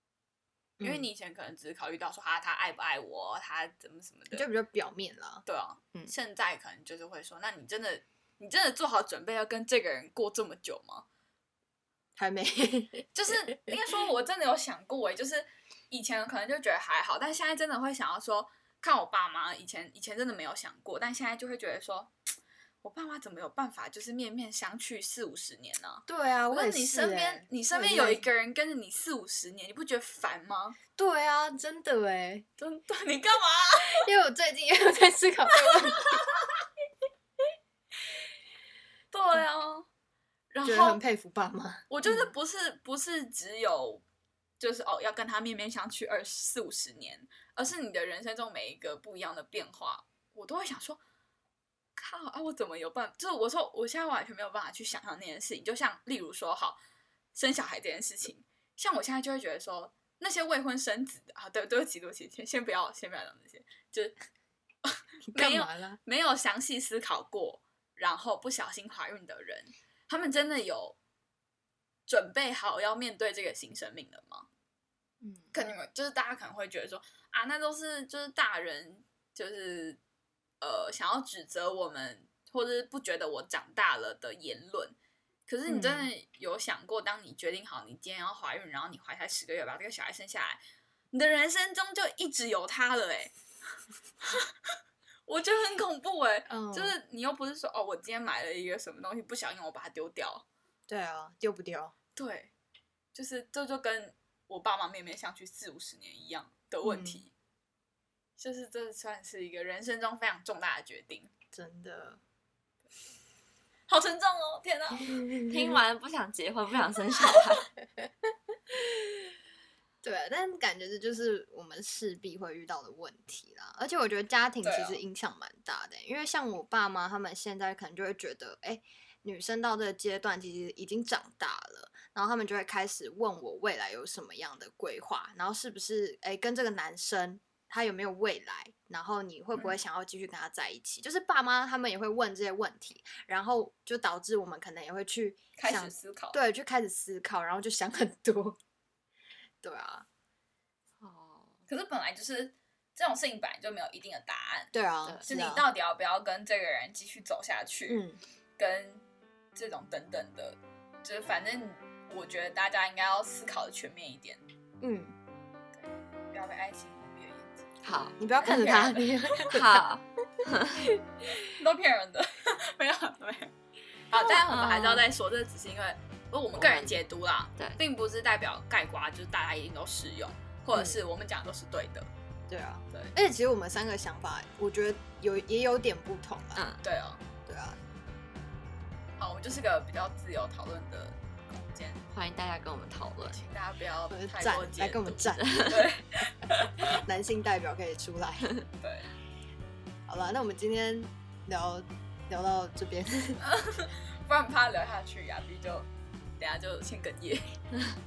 因为嗯你以前可能只是考虑到说啊，他爱不爱我，他怎么什么的，就比较表面啦。对啊，嗯现在可能就是会说，那你真的你真的做好准备要跟这个人过这么久吗？还没， 就是应该说，我真的有想过诶，就是以前可能就觉得还好，但现在真的会想要说，看我爸妈，以前以前真的没有想过，但现在就会觉得说，我爸妈怎么有办法就是面面相觑四五十年呢、对啊，我我问也你是身欸边，你身我也边是有一在个人跟着你四五十年，你不觉得烦吗？对啊，真 的哎，真的，你干嘛？因为我最近也有在思考这个问题， 对啊， 然觉得很后佩服爸妈。我就是不是不是只有就是哦要跟他面面相觑二十四五十年，而是你的人生中每一个不一样的变化，我都会想说，靠啊，我怎么有办就是我说我现在完全没有办法去想象那件事情，就像例如说好生小孩这件事情，像我现在就会觉得说。那些未婚生子的啊，对，对不起，对不起，先先不要，先不要讲这些，就是干没有嘛啦？没有详细思考过，然后不小心怀孕的人，他们真的有准备好要面对这个新生命了吗？嗯，可能你们就是大家可能会觉得说啊，那都是就是大人就是呃想要指责我们或者是不觉得我长大了的言论。可是你真的有想过，当你决定好你今天要怀孕，然后你怀胎十个月把这个小孩生下来，你的人生中就一直有他了、欸， 哎，我觉得很恐怖、欸，哎、嗯就是你又不是说哦，我今天买了一个什么东西不小心我把它丢掉，对啊，丢不丢？对，就是这就跟我爸妈面面相觑四五十年一样的问嗯题，就是这算是一个人生中非常重大的决定，真的，好沉重哦， 天哪！听完不想结婚，不想生小 孩，对啊，但感觉这就是我们势必会遇到的问题啦。而且我觉得家庭对其啊实影响蛮大的欸、因为像我爸妈他们现在可能就会觉得，哎、女生到这个阶段其实已经长大了，然后他们就会开始问我未来有什么样的规划，然后是不是哎、跟这个男生他有没有未来，然后你会不会嗯想要继续跟他在一起？就是爸妈他们也会问这些问题，然后就导致我们可能也会去开想始思考，对，就开始思考，然后就想很多。 对啊，哦可是本来就是这种事情本来就没有一定的答案，对啊，是你啊到底要不要跟这个人继续走下去，嗯，跟这种等等的，就是反正我觉得大家应该要思考的全面一点，嗯，不要被爱情蒙蔽了眼睛，好你不要看着他，对你不要看着他好， 都骗人的，没有没有。好，但我们还是嗯要再说，这只是因为我们个人解读啦，对 并不是代表盖瓜就是大家一定都适用，或嗯者是我们讲的都是对的，对啊，对而且其实我们三个想法，我觉得有也有点不同啦。嗯，对哦。对啊，好，我们就是个比较自由讨论的空间，欢迎大家跟我们讨论。请大家不要我们太站多解来跟我们读站， 对男性代表可以出来。对，好了，那我们今天聊聊到这边，不然怕聊下去，啊亚比就等下就先哽咽。